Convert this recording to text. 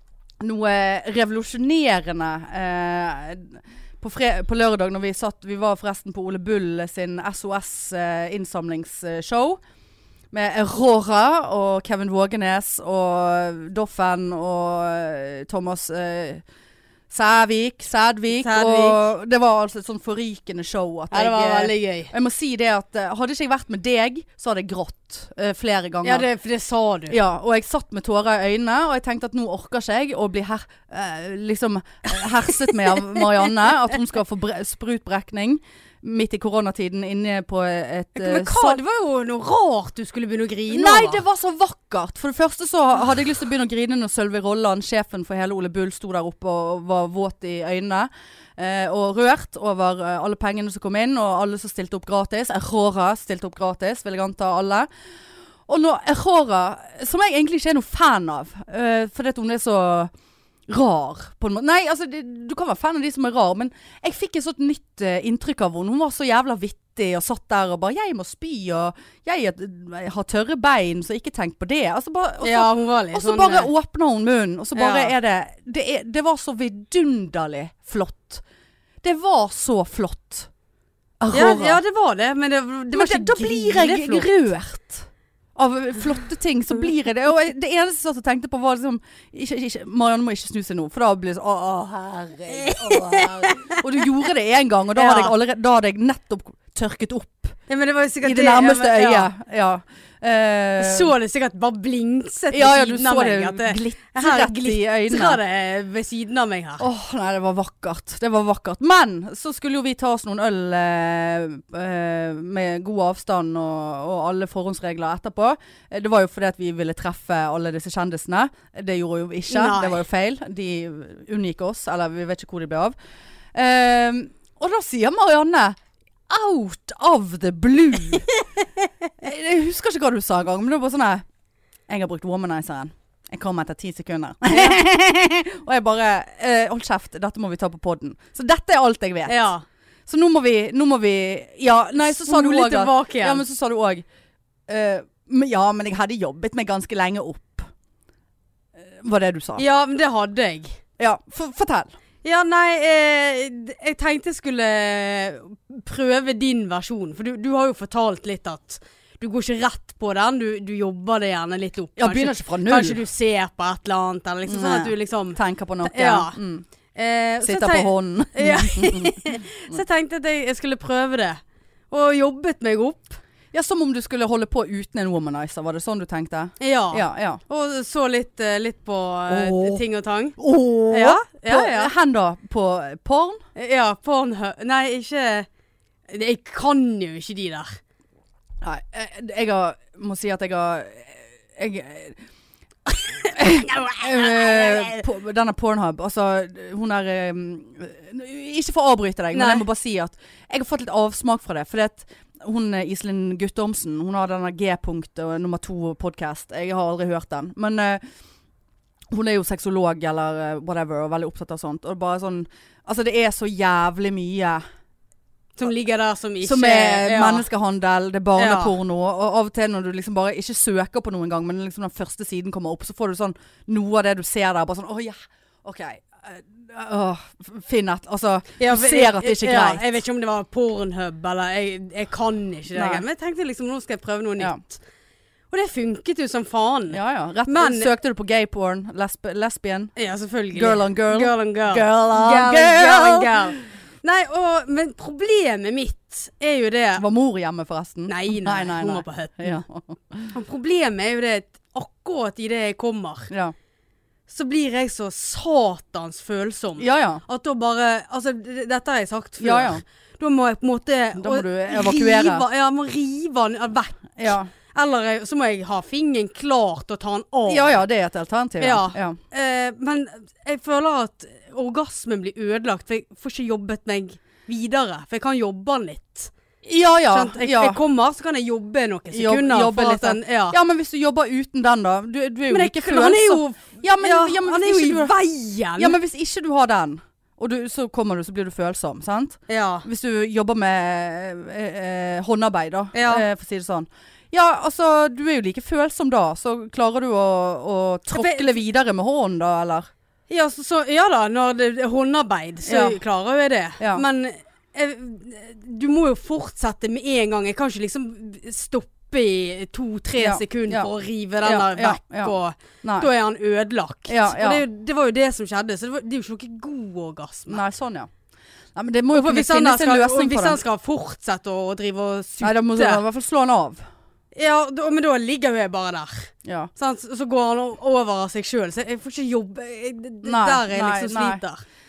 noe revolusjonerende eh, på, fre på lørdag når vi satt Vi var forresten på Ole Bull sin SOS-innsamlingsshow. eh, med Aurora og Kevin Vågenes og Doffen og eh, Thomas eh, Sævik, Sædvik. Sædvik. Og det var altså et sånn forrykende show. At Ja, det var jeg, eh, veldig gøy. jeg må si det at eh, hadde ikke jeg vært med deg, så hadde jeg grått eh, flere ganger. Ja, det, for det sa du. Ja, og jeg satt med tårer i øynene, og jeg tenkte at nå orker ikke jeg å bli her, eh, liksom herset med av Marianne. At hun skal få bre- sprutbrekning midt i koronatiden inne på et eh, Men hva, sal- det var jo noe rart du skulle begynne å grine Nei, det over. var så vakkert! For det første så hadde jeg lyst til å begynne å grine når Sølvi Rolland, sjefen for hele Ole Bull, sto der oppe og var våt i øynene. eh, og rørt over eh, alle pengene som kom inn, og alle som stilte opp gratis. Aurora stilte opp gratis, vil jeg anta alle. Og nå Aurora, som jeg egentlig ikke er noen fan av, eh, fordi at hun er så rar, på en måte. Nei, altså, det, du kan være fan av de som er rar, men jeg fikk et sånt nytt eh, inntrykk av henne. Hun var så jævla vittig og satt der og bare 'Jeg må spy', og 'Jeg, er- jeg har tørre bein, så ikke tenk på det'. Altså, bare, og så- ja, hun var litt og så sånn bare eh, åpner hun munnen, og så bare Ja. er det det, er, det var så vidunderlig flott. Det var så flott. Aurora. ja, ja, det var det, men det, det Men var ikke da blir jeg grineflott. rørt. Av flotte ting, Mm. så blir jeg det. Og jeg- det eneste jeg satt og tenkte på, var liksom ikke, ikke, Marianne må ikke snu seg nå, for da blir det sånn Å, å, herregud. å, herregud». Og du gjorde det én gang, og da Ja. hadde jeg, allerede, da hadde jeg nettopp tørket opp Ja, men det var jo sikkert i det nærmeste ja, men- ja. øyet. Ja. Eh, Jeg så det sikkert bare blingset ved ja, ja, du siden av så meg. det at det her glitret i øynene. glitrer det eh, ved siden av meg her. Åh, nei, det var vakkert. Det var vakkert. Men så skulle jo vi ta oss noen øl eh, eh, med god avstand og, og alle forhåndsregler etterpå. Eh, Det var jo fordi at vi ville treffe alle disse kjendisene. Det gjorde jo vi ikke. Nei. Det var jo feil. De unngikk oss, eller vi vet ikke hvor de ble av. Eh, og da sier Marianne Out of the blue. Jeg husker ikke hva du sa engang, men det var bare sånn her Jeg har brukt womanizeren. Jeg kom etter ti sekunder. og jeg bare eh, Hold kjeft, dette må vi ta på poden. Så dette er alt jeg vet. Ja. Så nå må vi, nå må vi Ja, nei, så sa du Spole òg at tilbake igjen. Ja, men så sa du òg Ja, men jeg hadde jobbet meg ganske lenge opp. Eh, Var det du sa? ja, men det hadde jeg. Ja, for, fortell. Ja, nei, eh, d- jeg tenkte jeg skulle eh, prøve din versjon. For du, du har jo fortalt litt at du går ikke rett på den. Du, du jobber det gjerne litt opp. Ja, begynner ikke fra null. kanskje du ser på et eller annet, eller liksom sånn at Nei. du liksom Tenker på noe. Ja. Mm. eh, så Sitter tenk- på hånden. Ja. så jeg tenkte at jeg, jeg skulle prøve det. Og jobbet meg opp. Ja, som om du skulle holde på uten en womanizer, var det sånn du tenkte? Ja. Ja, ja. Og så litt, eh, litt på eh, Åh. ting og tang. Åh! Ja, ja, På, ja. Hen da? På porn? ja Pornhub Nei, ikke Jeg kan jo ikke de der. Nei, jeg, jeg har, må si at jeg har jeg, Eh, på, denne Pornhub, altså hun er eh, Ikke for å avbryte deg, men Nei. jeg må bare si at jeg har fått litt avsmak fra det. Fordi at hun eh, Iselin Guttormsen, hun har denne G-punkt og nummer to-podkast. Jeg har aldri hørt den. Men eh, hun er jo sexolog eller eh, whatever, og veldig opptatt av sånt. Og bare sånn Altså, det er så jævlig mye Som ligger der som ikke som er ja. menneskehandel, det er barneporno. Og av og til når du liksom bare ikke søker på noe engang, men liksom den første siden kommer opp, så får du sånn noe av det du ser der, bare sånn Å ja, OK. eh, Åh, finn et Altså, Ja, du for- ser at det ikke er ja, greit. Jeg vet ikke om det var Pornhub eller Jeg, jeg kan ikke det. Nei. Men jeg tenkte liksom nå skal jeg prøve noe Ja. nytt. Og det funket jo som faen. Ja, Ja ja. Rett, Men- søkte du på gay porn? Lesb lesbian? selvfølgelig. Girl on girl? Girl on girl. Girl on Girl on girl. girl. Nei, og, men problemet mitt er jo det Var mor hjemme, forresten? Nei, nei, hun var på Høtten. Ja. Men Problemet er jo det at akkurat idet jeg kommer, Ja. så blir jeg så satans følsom. ja ja. At da bare Altså, d- dette har jeg sagt før. Ja, ja. Da må jeg på en måte Da må og du evakuere. Rive, ja, jeg må rive den av vekk. Ja Eller jeg, så må jeg ha fingeren klar til å ta den av. ja, ja det er et alternativ. Ja. ja. Eh, men jeg føler at orgasmen blir ødelagt, for jeg får ikke jobbet meg videre. For jeg kan jobbe den litt. ja, ja, Skjønt? Jeg, ja. jeg kommer, så kan jeg jobbe noen Jobb- sekunder. jobbe for litt, at den, ja. ja, men hvis du jobber uten den, da. Du, du er jo Men jeg, like han er jo, følsom. Ja, men, ja, ja, men han er hvis jo ikke du i veien. Ja, men hvis ikke du har den, og du, så kommer du, så blir du følsom, sant? ja. Hvis du jobber med eh, eh, håndarbeid, da, Ja. eh, for å si det sånn. Ja, altså, du er jo like følsom da, så klarer du å, å tråkle videre med hånden da, eller? Ja, så, så, ja da, når det er håndarbeid, så Ja. klarer jeg det. Ja. Men eh, du må jo fortsette med en gang. Jeg kan ikke liksom stoppe i to-tre Ja, sekunder ja. for å rive den Ja, der ja, vekk. ja. Og Nei. da er han ødelagt. Ja, ja. Og det, er jo- det var jo det som skjedde, så det, var, det er jo ikke noe god orgasme. Nei, sånn ja. Nei, men det må jo For kunne hvis han, da finnes en skal, løsning på og hvis han den. skal fortsette å drive og Nei, sutte da må du i hvert fall slå den av. Ja, da, men da ligger jo jeg bare der. Ja. Sant? Så går han o- over av seg sjøl. Så jeg får ikke jobbe jeg, det, det- Nei, Der jeg nei, liksom nei. sliter.